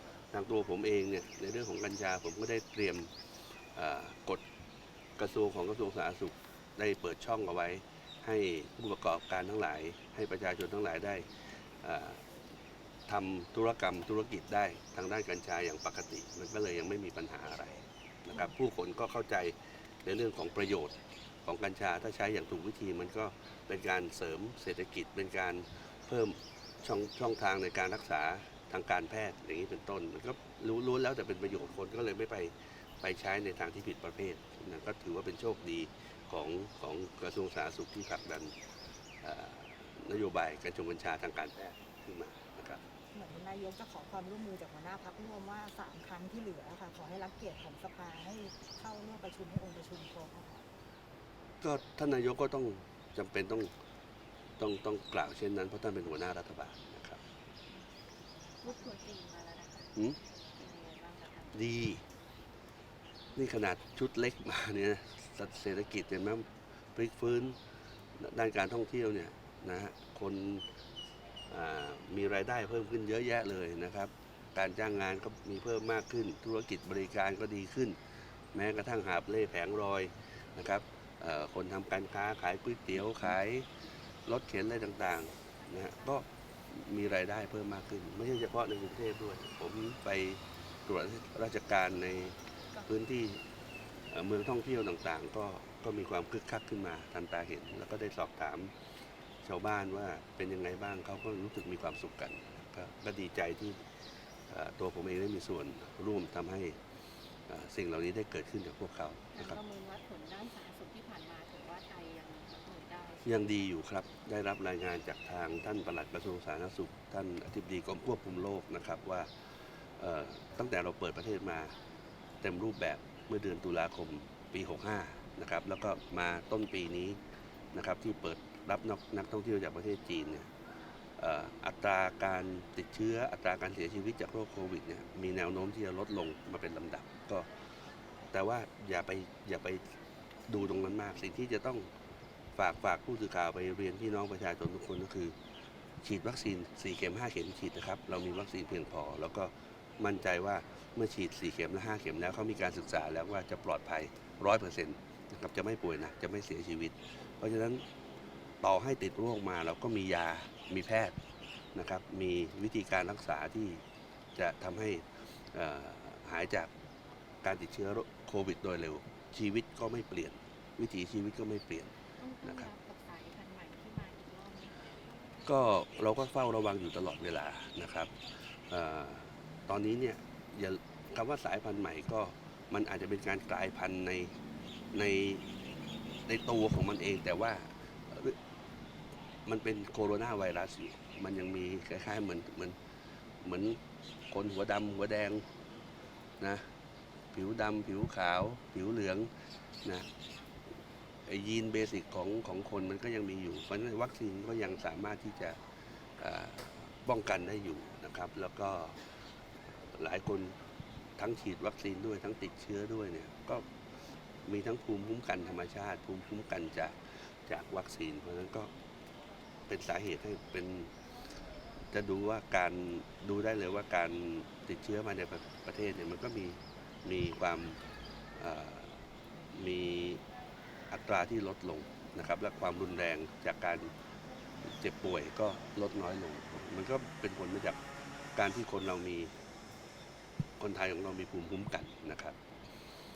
ทางตัวผมเองเนี่ยในเรื่องของกัญชาผมก็ได้เตรียมเอ่อกฎกระทรวงของกระทรวงสาธารณสุขได้เปิดช่องเอาไว้ ให้ผู้ประกอบการทั้งหลาย ให้ประชาชนทั้งหลายได้เอ่อ ทำธุรกรรมธุรกิจได้ทางด้านกัญชาอย่างปกติ มันก็เลยยังไม่มีปัญหาอะไรนะครับผู้คนก็เข้าใจในเรื่องของประโยชน์ของกัญชาถ้าใช้อย่างถูกวิธีมันก็เป็นการเสริมเศรษฐกิจ เป็นการเพิ่มช่องช่องทางในการรักษาทางการแพทย์อย่างนี้เป็นต้นมันก็รู้รู้แล้วแต่เป็นประโยชน์คนก็เลยไม่ไปไปใช้ในทางที่ผิดประเภทนะก็ถือว่าเป็นโชคดีของของกระทรวงสาธารณสุขที่ผลักดันเอ่อนโยบายการชงกัญชาทางการแพทย์ขึ้นมา นะครับเหมือนนายกจะขอความร่วมมือจากหัวหน้าพักร่วมว่าสามครั้งที่เหลือค่ะ ขอให้รับเกียรติของสภาให้เข้าร่วมประชุมให้องค์ประชุมครบอะค่ะก็ท่านนายกก็ต้องจำเป็นต้องต้องต้องกล่าวเช่นนั้นเพราะท่านเป็นหัวหน้ารัฐบาลนะครับรูปทัวร์จีนมาแล้วนะคะหืมเป็นยังไงบ้างคะท่านดี นี่ขนาดชุดเล็กมาเนี่ยนะเศรษฐกิจเห็นไหมพลิกฟื้นด้านการท่องเที่ยวเนี่ยนะฮะคนอ่า มีรายได้เพิ่มขึ้นเยอะแยะเลยนะครับ การจ้างงานก็มีเพิ่มมากขึ้น ธุรกิจบริการก็ดีขึ้น แม้กระทั่งหาบเล่แผงรอยนะครับคนทำการค้าขายก๋วยเตี๋ยวขายรถเข็นอะไรต่างๆนะก็มีรายได้เพิ่มมากขึ้น ไม่ใช่เฉพาะในกรุงเทพด้วย ผมไปตรวจราชการในพื้นที่เมืองท่องเที่ยวต่างๆ ก็ก็มีความคึกคักขึ้นมาทันตาเห็น แล้วก็ได้สอบถาม ชาวบ้านว่าเป็นยังไงบ้างเขาก็รู้สึกมีความสุขกันก็ก็ดีใจที่เอ่อตัวผมเองได้มีส่วนร่วมทำให้เอ่อสิ่งเหล่านี้ได้เกิดขึ้นกับพวกเขาการนะครับประเมินวัดผลด้านสาธารณสุขที่ผ่านมาถือว่าไทยยังรับมือได้ใช่ไหมยังดีอยู่ครับ ได้รับรายงานจากทางท่านปลัดกระทรวงสาธารณสุข ท่านอธิบดีกรมควบคุมโรคนะครับว่าเอ่อตั้งแต่เราเปิดประเทศมาเต็มรูปแบบเมื่อเดือนตุลาคมปี 65 นะครับ แล้วก็มาต้นปีนี้นะครับที่เปิด รับนักนักท่องเที่ยวจากประเทศจีนเนี่ยอัตราการติดเชื้ออัตราการเสียชีวิตจากโรคโควิดเนี่ยมีแนวโน้มที่จะลดลงมาเป็นลำดับก็ แต่ว่าอย่าไปอย่าไปดูตรงนั้นมาก สิ่งที่จะต้องฝากฝากผู้สื่อข่าวไปเรียนพี่น้องประชาชนทุกคนก็คือ ฉีดวัคซีน 4 เข็ม 5 เข็มฉีดนะครับ เรามีวัคซีนเพียงพอ แล้วก็มั่นใจว่าเมื่อฉีด 4 เข็มและ 5 เข็มแล้วเขามีการศึกษาแล้วว่าจะปลอดภัย 100%นะครับจะไม่ป่วยนะจะไม่เสียชีวิต เพราะฉะนั้น ต่อให้ติดโรคมาเราก็มียา มีแพทย์นะครับ มีวิธีการรักษาที่จะทำให้เอ่อหายจากการติดเชื้อโควิดโดยเร็ว ชีวิตก็ไม่เปลี่ยน วิถีชีวิตก็ไม่เปลี่ยนต้องต้อนะงครับรับกับสายพันธุ์ใหม่ที่มาอีกรอบไหมคะก็เราก็เฝ้าระวังอยู่ตลอดเวลานะครับเออตอนนี้เนี่ยอย่าคำว่าสายพันธุ์ใหม่ก็มันอาจจะเป็นการกลายพันธุ์ในในในตัวของมันเองแต่ว่าเอ่อ มันเป็นโคโรนาไวรัสอยู่ มันยังมีคล้ายๆเหมือนเหมือนเหมือนคนหัวดำหัวแดงนะผิวดำผิวขาว ผิวเหลืองนะไอยีนเบสิกของของคนมันก็ยังมีอยู่ เพราะฉะนั้นวัคซีนก็ยังสามารถที่จะป้องกันได้อยู่นะครับ แล้วก็หลายคนทั้งฉีดวัคซีนด้วยทั้งติดเชื้อด้วยเนี่ยก็มีทั้งภูมิคุ้มกันธรรมชาติ ภูมิคุ้มกันจากจากวัคซีน เพราะฉะนั้นก็ เป็นสาเหตุให้เป็นจะดูว่าการดูได้เลยว่าการติดเชื้อมาในประประเทศเนี่ยมันก็มีมีความมีอัตราที่ลดลงนะครับ และความรุนแรงจากการเจ็บป่วยก็ลดน้อยลง มันก็เป็นผลมาจากการที่คนเรามีคนไทยของเรามีภูมิคุ้มกันนะครับ